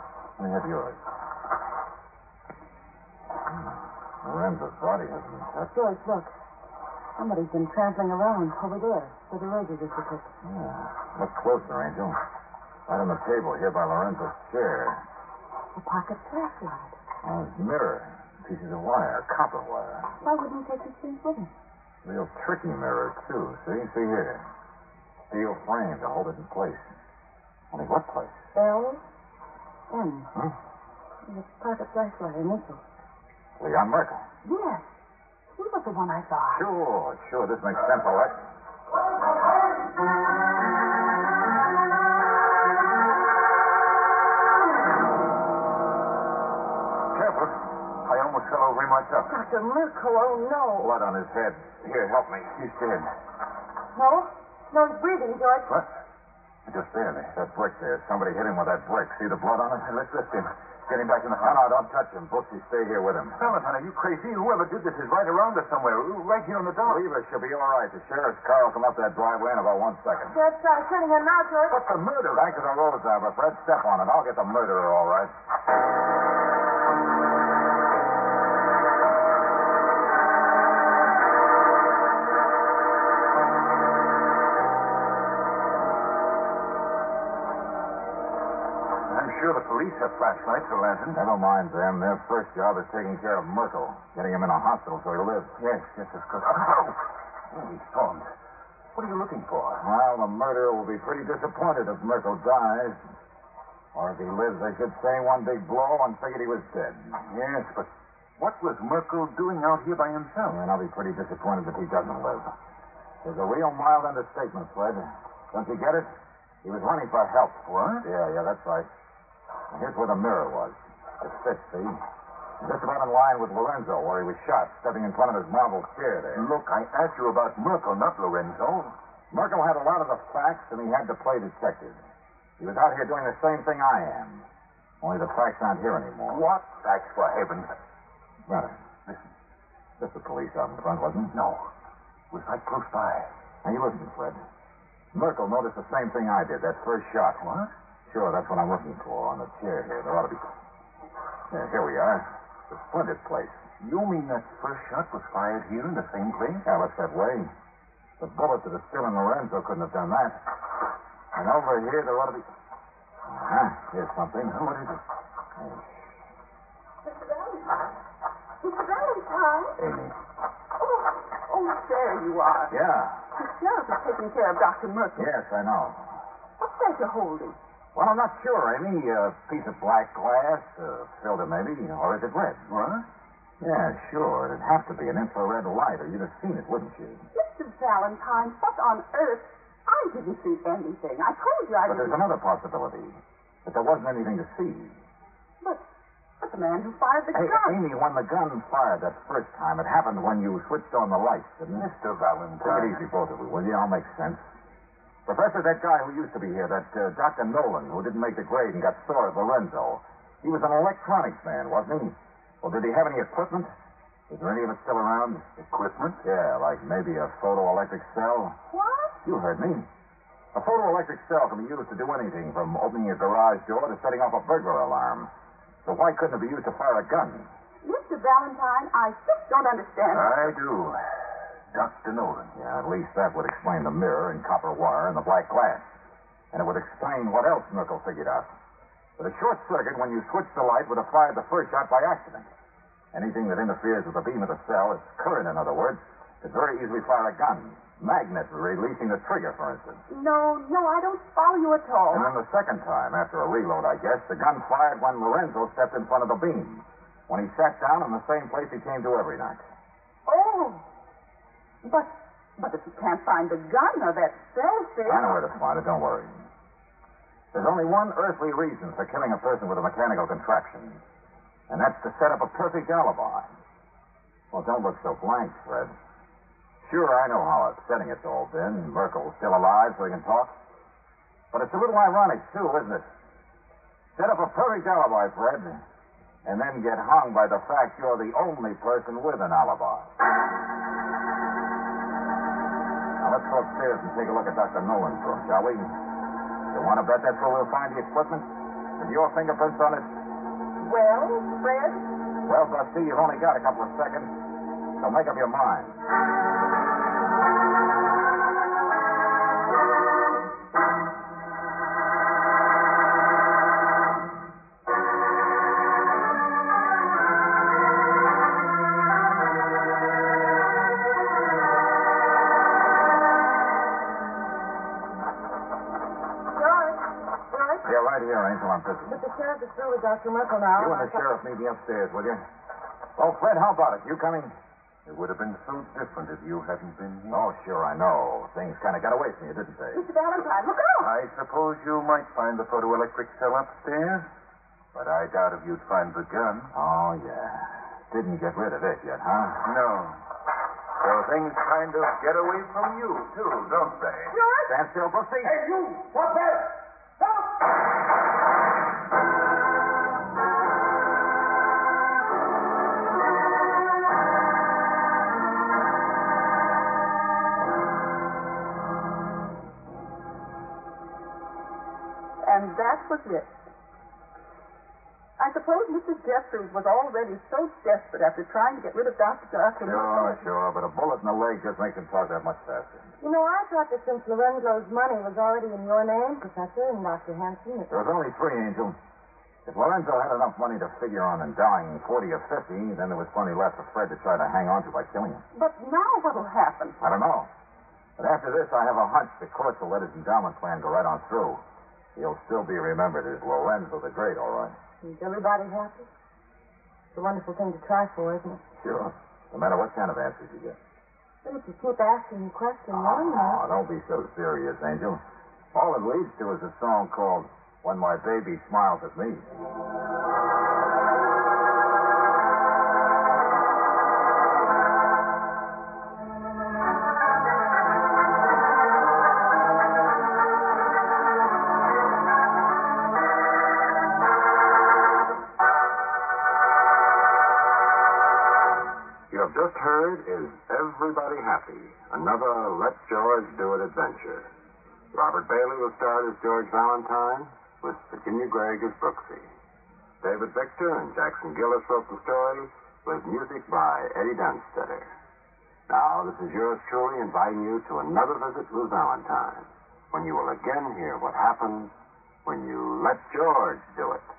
Let me have yours. Lorenzo's body hasn't been touched. George, look. Somebody's been trampling around over there where the roses are picked. Yeah. Look closer, Angel. Right on the table here by Lorenzo's chair. A pocket flashlight. His mirror. Pieces of wire, copper wire. Why wouldn't he take these things with him? Real tricky mirror, too. See? See here. Steel frame to hold it in place. Only what place? L. N. Huh? The pocket flashlight initial. Leon Merkel. Yes. He was the one I saw. Sure, sure. This makes sense, all right. Careful. I almost fell over him myself. Dr. Merkel, oh no. Blood on his head. Here, help me. He's dead. No? No, he's breathing, George. What? Just there, That brick there. Somebody hit him with that brick. See the blood on it? Let's lift him. Get him back in the No, house. no, don't touch him. Brooksy, stay here with him. Valentine, are you crazy? Whoever did this is right around us somewhere. Right here on the dock. Leave her. She'll be all right. The sheriff's car will come up that driveway in about one second. That's uh, turning him now, George. What's the murder? Back to the road, driver. Fred, step on it. I'll get the murderer, all right. Police have flashlights or lanterns. Never mind them. Their first job is taking care of Merkel, getting him in a hospital so he lives. Yes, yes, of course. Oh, oh he's stormed. What are you looking for? Well, the murderer will be pretty disappointed if Merkel dies. Or if he lives, I should say, one big blow and figured he was dead. Yes, but what was Merkel doing out here by himself? And I'll be pretty disappointed if he doesn't live. There's a real mild understatement, Fred. Don't you get it? He was running for help. What? Yeah, yeah, that's right. Here's where the mirror was. It fits, see? Just about in line with Lorenzo, where he was shot, stepping in front of his marble chair there. Look, I asked you about Merkel, not Lorenzo. Merkel had a lot of the facts, and he had to play detective. He was out here doing the same thing I am. Only the facts aren't here anymore. What? facts, for heaven's. Right. Listen. Just the police out in front, wasn't it? No. It was right close by. Now, you listen, Fred. Merkel noticed the same thing I did, that first shot. What? Sure, that's what I'm looking for on the chair here. There ought to be. Yeah, here we are. The splintered place. You mean that first shot was fired here in the same place? Yeah, looks that way. The bullet that is still in Lorenzo couldn't have done that. And over here, there ought to be. Uh-huh. Here's something. What is it? Mr. Valentine. Mr. Valentine. Amy. Oh, oh, there you are. Yeah. The sheriff is taking care of Dr. Merkel. Yes, I know. What's that you're holding? Well, I'm not sure, Amy. A piece of black glass, uh, filter maybe, or is it red? What? Yeah, sure. It'd have to be an infrared light, or you'd have seen it, wouldn't you? Mr. Valentine, what on earth? I didn't see anything. I told you I didn't. But there's didn't. another possibility. That there wasn't anything to see. But, but the man who fired the Hey, gun. Amy, when the gun fired that first time, it happened when you switched on the lights, didn't it? Mr. Valentine. Take Valentine. it easy, both of you, will you? I'll make sense. Professor, that guy who used to be here, that uh, Dr. Nolan, who didn't make the grade and got sore at Lorenzo, he was an electronics man, wasn't he? Well, did he have any equipment? Is there any of it still around? Equipment? Yeah, like maybe a photoelectric cell? What? You heard me. A photoelectric cell can be used to do anything from opening a garage door to setting off a burglar alarm. So why couldn't it be used to fire a gun? Mr. Valentine, I just don't understand. I do. Dr. Nolan. Yeah, at least that would explain the mirror and copper wire and the black glass. And it would explain what else Merkel figured out. But a short circuit when you switched the light would have fired the first shot by accident. Anything that interferes with the beam of the cell, its current, in other words, could very easily fire a gun. Magnet releasing the trigger, for instance. No, no, I don't follow you at all. And then the second time, after a reload, I guess, the gun fired when Lorenzo stepped in front of the beam. When he sat down in the same place he came to every night. Oh. But, but if you can't find the gun or that cell phone. I know where to find it, don't worry. There's only one earthly reason for killing a person with a mechanical contraption, and that's to set up a perfect alibi. Well, don't look so blank, Fred. Sure, I know how upsetting it's all been. Merkel's still alive so he can talk. But it's a little ironic, too, isn't it? Set up a perfect alibi, Fred, and then get hung by the fact you're the only person with an alibi. Let's go upstairs and take a look at Dr. Nolan's room, shall we? You want to bet that's where we'll find the equipment? With your fingerprints on it? Well, Fred? Well, Dusty, you've only got a couple of seconds, so make up your mind. Through with Dr. Merkel now. You and the sheriff meet me upstairs, will you? Oh, Fred, how about it? You coming? It would have been so different if you hadn't been here. Oh, sure, I know. Things kind of got away from you, didn't they? Mr. Valentine, look out! I suppose you might find the photoelectric cell upstairs, but I doubt if you'd find the gun. Oh, yeah. Didn't get rid of it yet, huh? No. So things kind of get away from you, too, don't they? George! Stand still, Brooksy. Hey, you! Stop there! And that was it. I suppose Mrs. Jeffries was already so desperate after trying to get rid of Dr. Dark. Sure, sure, but a bullet in the leg just makes him talk that much faster. You know, I thought that since Lorenzo's money was already in your name, Professor, and Dr. Hanson, it There was only three, Angel. If Lorenzo had enough money to figure on and dying 40 or 50, then there was plenty left for Fred to try to hang on to by killing him. But now what'll happen? I don't know. But after this, I have a hunch the courts will let his endowment plan go right on through. He'll still be remembered as Lorenzo the Great, all right. is everybody happy? It's a wonderful thing to try for, isn't it? Sure. No matter what kind of answers you get. But if you keep asking the question, ah, one Oh, ah, don't be so serious, Angel. All it leads to is a song called When My Baby Smiles at Me. Happy? Another Let George Do It adventure. Robert Bailey was starred as George Valentine, with Virginia Gregg as Brooksy. David Victor and Jackson Gillis wrote the story, with music by Eddie Dunstedter. Now, this is yours truly inviting you to another visit with Valentine, when you will again hear what happens when you let George do it.